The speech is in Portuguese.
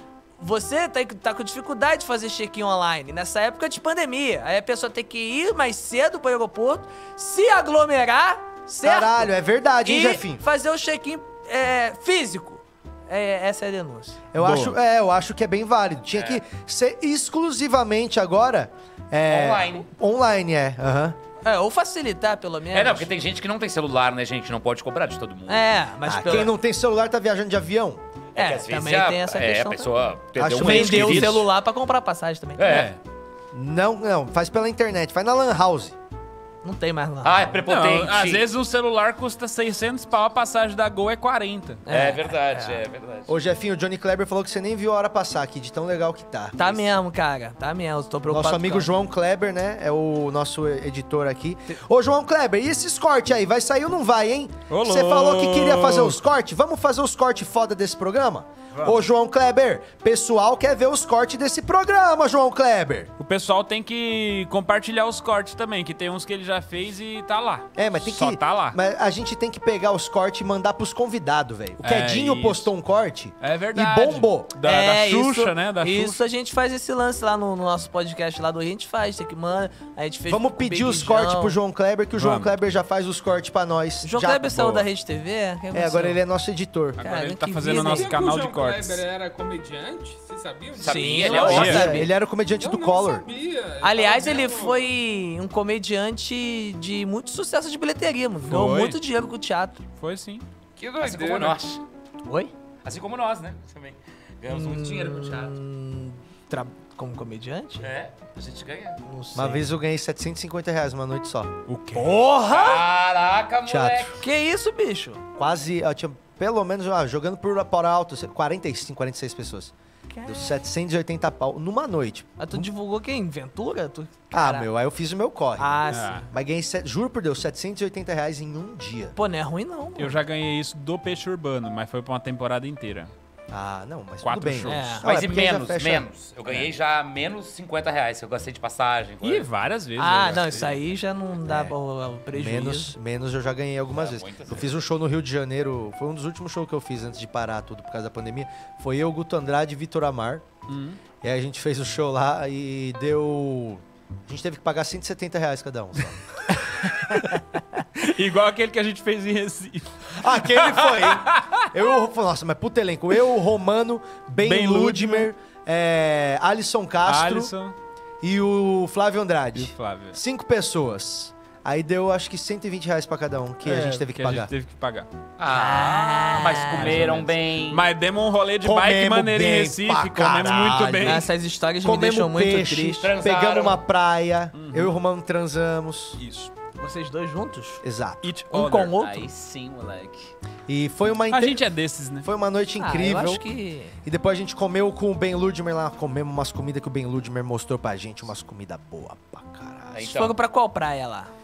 Você tá, tá com dificuldade de fazer check-in online nessa época de pandemia. Aí a pessoa tem que ir mais cedo pro aeroporto, se aglomerar, certo? Caralho, é verdade, hein, e Jefinho? fazer o check-in é, físico. É, essa é a denúncia. Eu Boa. acho, é, eu acho que é bem válido. Tinha que ser exclusivamente agora. é, Online. Online, é. aham. É, ou facilitar, pelo menos. É, não, porque tem gente que não tem celular, né, gente? Não pode cobrar de todo mundo. É, mas Ah, pelo... quem não tem celular tá viajando de avião. É, Às vezes também a- tem essa é, questão. a pessoa perdeu Acho um também. ente Vender o querido. celular pra comprar passagem também. É. Não, não, faz pela internet, faz na Lan House. Não tem mais lá. Ah, é prepotente. Não, às vezes um celular custa 600 pau, a passagem da Gol é 40. É verdade, é verdade. Ô, Jefinho, o Johnny Kleber falou que você nem viu a hora passar aqui, de tão legal que tá. Tá mesmo, cara. Tá mesmo. Tô preocupado. Nosso amigo com- João Kleber, né? É o nosso editor aqui. Ô, João Kleber, e esses cortes aí? Vai sair ou não vai, hein? Ô, Você falou que queria fazer louco. os cortes? Vamos fazer os cortes foda desse programa? Ô, João Kleber, pessoal quer ver os cortes desse programa, João Kleber. O pessoal tem que compartilhar os cortes também, que tem uns que ele já fez e tá lá. É, mas tem Só que. tá lá. Mas a gente tem que pegar os cortes e mandar pros convidados, velho. O É, Quedinho isso. postou um corte. É verdade. E bombou. Da, da É, Xuxa, isso- né? Da Isso Xuxa. a gente faz esse lance lá no, no nosso podcast lá do Rio, a gente faz, tem que manda. A gente fez Vamos com o pedir Big os cortes João. pro João Kleber, que o João Vamos. Kleber já faz os cortes pra nós. O João já. tá Kleber saiu Boa. da Rede TV? É, agora ele é nosso editor. Agora Cara, ele tá que fazendo vida, o nosso hein? canal o de João cortes. Kleber era comediante? Vocês sabiam? disso? Sabia, Sim, ele é lógico. ótimo. Sabia, Ele era o comediante Eu do não Collor. sabia. Eu Aliás, tava ele vendo- foi um comediante de muito sucesso de bilheteria, mano. Ganhou Foi. muito dinheiro com o teatro. Foi sim. Que Assim como nós. Oi? Assim como nós, né? Também. Ganhamos muito dinheiro com o teatro. Tra- Como comediante? É, a gente ganha. Não sei. Uma vez eu ganhei 750 reais uma noite só. O quê? Caraca, moleque. Teatro. Que isso, bicho? Quase, eu tinha pelo menos, ah, jogando por, por alto, 45, 46 pessoas. Deu 780 pau numa noite. Mas Ah, tu divulgou quem? Ventura? Tu... Ah, Caraca. meu, aí eu fiz o meu corre. Ah, Ah. sim. Mas ganhei, set- juro por Deus, 780 reais em um dia. Pô, não é ruim não. Eu já ganhei isso do Peixe Urbano, mas foi pra uma temporada inteira. Ah, não, mas Quatro tudo bem. shows. Não, É. Mas é e porque aí já menos, fecha- menos. Eu ganhei já menos 50 reais, que eu gastei de passagem. E várias vezes. Ah, eu já não, fiz. isso aí já não dá pra o o prejuízo. É. Menos, menos eu já ganhei algumas É, vezes. muitas Eu fiz um show no Rio de Janeiro, foi um dos últimos shows que eu fiz antes de parar tudo por causa da pandemia. Foi eu, Guto Andrade e Vitor Amar. Uhum. E aí a gente fez o show lá e deu. A gente teve que pagar 170 reais cada um. só. Igual aquele que a gente fez em Recife. Aquele foi. hein? Eu, e o Ro- nossa, mas puta elenco. Eu, o Romano, Ben, Ben Ludmer, é, Alisson Castro Alisson e o Flávio e o Andrade. Flávio. Cinco pessoas. Aí deu acho que 120 reais pra cada um, que a gente teve que, a pagar. gente teve É, que pagar. Ah, mas mais comeram ou menos. bem. Mas demos um rolê de bike Comemos maneiro em bem pra Recife, comemos muito caralho. bem. Essas histórias me Comemos deixam muito peixe, triste. Transaram. pegamos uma praia, Uhum. eu e o Romano transamos. Isso. Vocês dois juntos? Exato. Each Um other. com o outro? Aí sim, moleque. E foi uma, A inte- gente é desses, né? foi uma noite Ah, incrível. eu acho que... E depois a gente comeu com o Ben Ludmer lá, comemos umas comidas que o Ben Ludmer mostrou pra gente, umas comidas boas pra caralho. Vocês Então. foram pra qual praia lá?